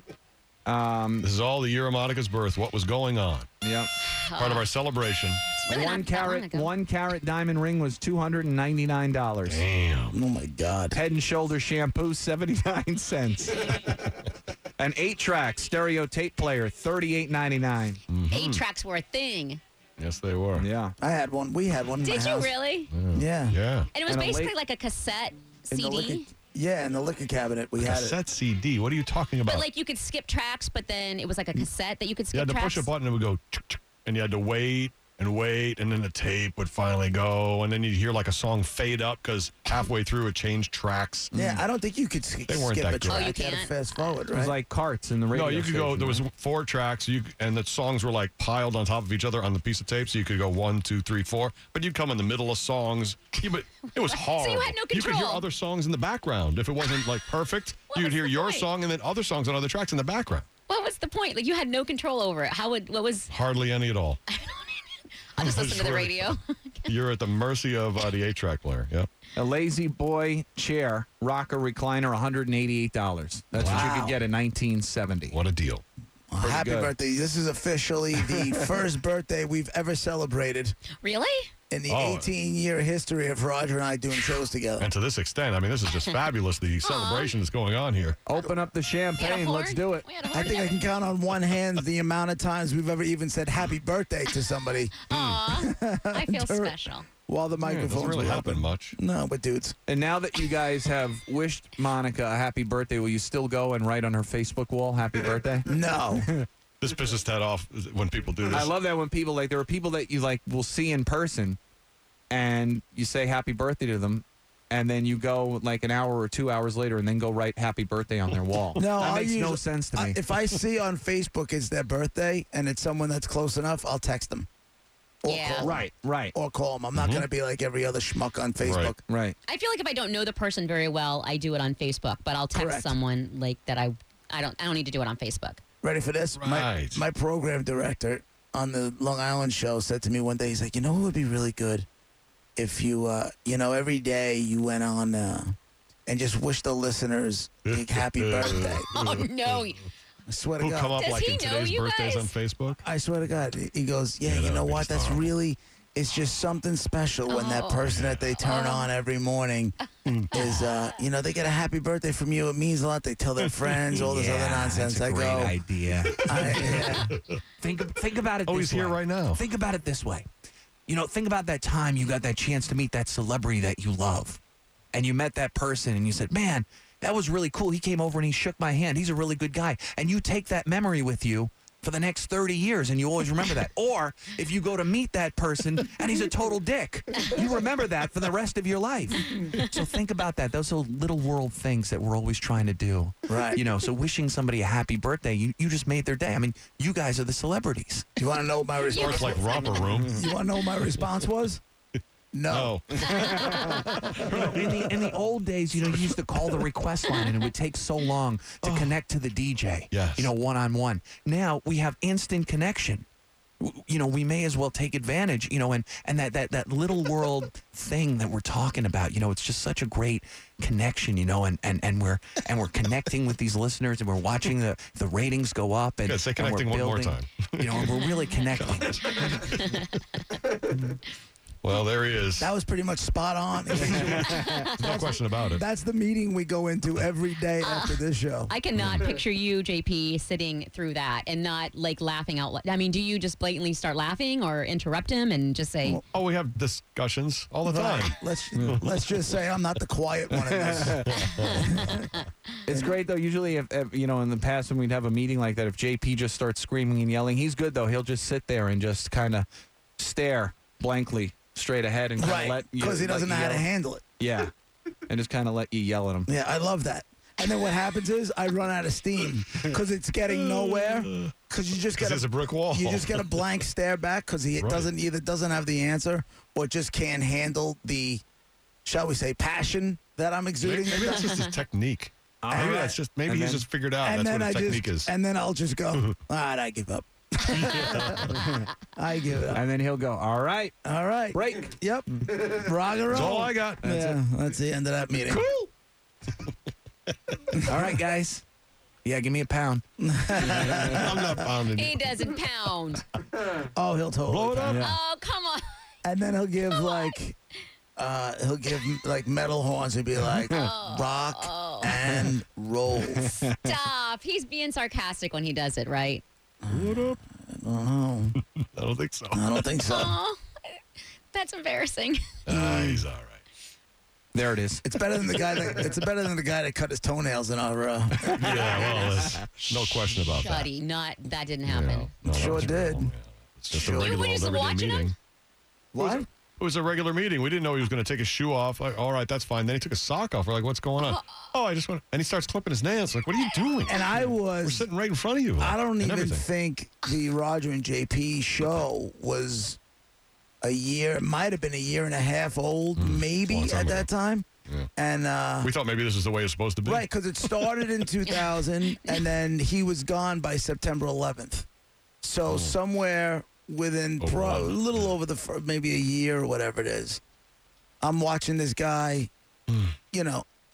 This is all the year of Monica's birth. What was going on? Yep. Part of our celebration. It's really one not that long carat ago. one carat diamond ring was two hundred and ninety nine dollars. Oh, my God. Head and shoulder shampoo seventy nine cents. An eight track stereo tape player thirty eight ninety nine. Eight tracks were a thing. Yes, they were. Yeah. I had one. We had one. In Did my you house. really? Yeah. Yeah. And it was And a basically late- like a cassette In CD. The liquor, yeah, in the liquor cabinet, we had it. Cassette CD. What are you talking about? But like you could skip tracks, but then it was like a cassette that you could you skip had to tracks. push a button, it would go, tsk, tsk, and you had to wait and wait, and then the tape would finally go, and then you'd hear like a song fade up because halfway through it changed tracks. Yeah, I don't think you could sk- They weren't skip that a good. Oh, track. you had to can't? fast forward, mm. It right? was like carts in the radio. No, you could go. station, There was right? four tracks, you and the songs were like piled on top of each other on the piece of tape, so you could go one, two, three, four. But you'd come in the middle of songs. You, but it was hard. So you had no could hear control. other songs in the background if it wasn't like perfect. What you'd was hear the your point? song and then other songs on other tracks in the background. What was the point? Like you had no control over it. How would what was? Hardly any at all. I'll just listen to the Sure. radio. You're at the mercy of uh, the eight track player. Yep. a lazy boy chair rocker recliner one hundred and eighty eight dollars. That's what you could Wow. get in nineteen seventy. What a deal. Well, happy good. birthday. This is officially the first birthday we've ever celebrated really? in the Oh. 18 year history of Roger and I doing shows together. And to this extent, I mean, this is just fabulous. The celebration that's going on here. Open up the We had a champagne. Let's horn. do it. We had a I horn. think I can count on one hand the amount of times we've ever even said happy birthday to somebody. Aw, I feel special. while the Yeah, it microphones doesn't really were happen open. much. No, but dudes, And now that you guys have wished Monica a happy birthday, will you still go and write on her Facebook wall "Happy Birthday"? no. This pisses Ted off when people do this. I love that when people like there are people that you like will see in person, and you say "Happy Birthday" to them, and then you go like an hour or two hours later, and then go write "Happy Birthday" on their wall. No, that I'll makes no usually- sense to I- me. if I see on Facebook it's their birthday and it's someone that's close enough, I'll text them or Yeah. call right, right, or call them. I'm not going to be like every other schmuck on Facebook. right. I feel like if I don't know the person very well, I do it on Facebook, but I'll text Correct. someone like that I I don't I don't need to do it on Facebook. Ready for this? Right. My my program director on the Long Island show said to me one day, he's like, you know, what would be really good if you, uh, you know, every day you went on uh, and just wish the listeners like, happy birthday. Oh no. I swear to Who God. come up Does like he in know today's you birthdays guys? on Facebook? I swear to God, he goes, yeah, Yeah, you that know would be what? That's strong. really, it's just something special when that Oh. person that they turn on every morning is, uh, you know, they get a happy birthday from you. It means a lot. They tell their friends, all this other nonsense. That's a I great go, idea. I, yeah, think think about it. Oh, he's this here way. right now. Think about it this way. You know, think about that time you got that chance to meet that celebrity that you love, and you met that person, and you said, "Man, that was really cool." He came over and he shook my hand. He's a really good guy, and you take that memory with you for the next 30 years and you always remember that or if you go to meet that person and he's a total dick you remember that for the rest of your life so think about that those are little world things that we're always trying to do right. you know so wishing somebody a happy birthday you, you just made their day i mean you guys are the celebrities You want to know what my Or it's response? like romper room. You want to know what my response was? No. Oh, You know, in the in the old days, you know, you used to call the request line, and it would take so long to connect to the DJ. Oh. Yes. You know, one on one. Now we have instant connection. W- You know, we may as well take advantage. You know, and and that that that little world thing that we're talking about. You know, it's just such a great connection. You know, and and and we're and we're connecting with these listeners, and we're watching the the ratings go up. And Yeah, say and we're connecting one more building, time. You know, and we're really connecting. well, there he is. That was pretty much spot on. no question about it. That's the meeting we go into every day after this show. Uh, I cannot picture you, JP, sitting through that and not like laughing out loud. I mean, do you just blatantly start laughing or interrupt him and just say, oh, we have discussions all the Right. time. Let's let's just say I'm not the quiet one in this. It's great though. Usually, if, if you know, in the past when we'd have a meeting like that, if JP just starts screaming and yelling, he's good though. He'll just sit there and just kind of stare blankly straight ahead and kind of Right. let you Because he doesn't know let you how to yell. handle it. Yeah, and just kind of let you yell at him. Yeah, I love that. And then what happens is I run out of steam because it's getting nowhere. Because you just 'Cause get there's a, a brick wall. you just get a blank stare back because he Right. doesn't either doesn't have the answer or just can't handle the, shall we say, passion that I'm Maybe, exuding. maybe that's just his technique. maybe right. that's just maybe And he's then- just figured out and that's then what I his technique is. just and then I'll just go. All right, I give up. I give up. And then he'll go, "All right, All right. break." Yep. Rock and roll. that's all I got. yeah, that's the end of that meeting. All right, guys. Yeah, give me a pound. I'm not pounding he you. doesn't pound? Oh, he'll totally Blow it up. Yeah. Oh, come on. and then he'll give like uh he'll give like metal horns and be like rock and roll. Stop. He's being sarcastic when he does it, right? I don't think so. I don't think so. Oh, that's embarrassing. Ah, he's all right. There it is. It's better than the guy that it's better than the guy that cut his toenails in our uh, Yeah, well, that's no question about that. Shuddy, not that didn't Yeah, happen. no, that Sure was real. did. Yeah, It's just Sure. a You regular were old just everyday watching him? meeting. what? It was a regular meeting. We didn't know he was going to take his shoe off. Like, all right, that's fine. Then he took his sock off. We're like, what's going on? Oh, I just want. And he starts clipping his nails. Like, what are you doing? And I We're was sitting right in front of you. I don't and even everything. think the Roger and JP show was a year it might have been a year and a half old maybe Hmm. long at time ago. that time. Yeah. And uh We thought maybe this is the way it's supposed to be. Right, because it started in 2000, and then he was gone by September 11th. So somewhere within Over pro, a 11th, little Oh. yeah. over the fir- maybe a year or whatever it is, I'm watching this guy. Hmm. You know,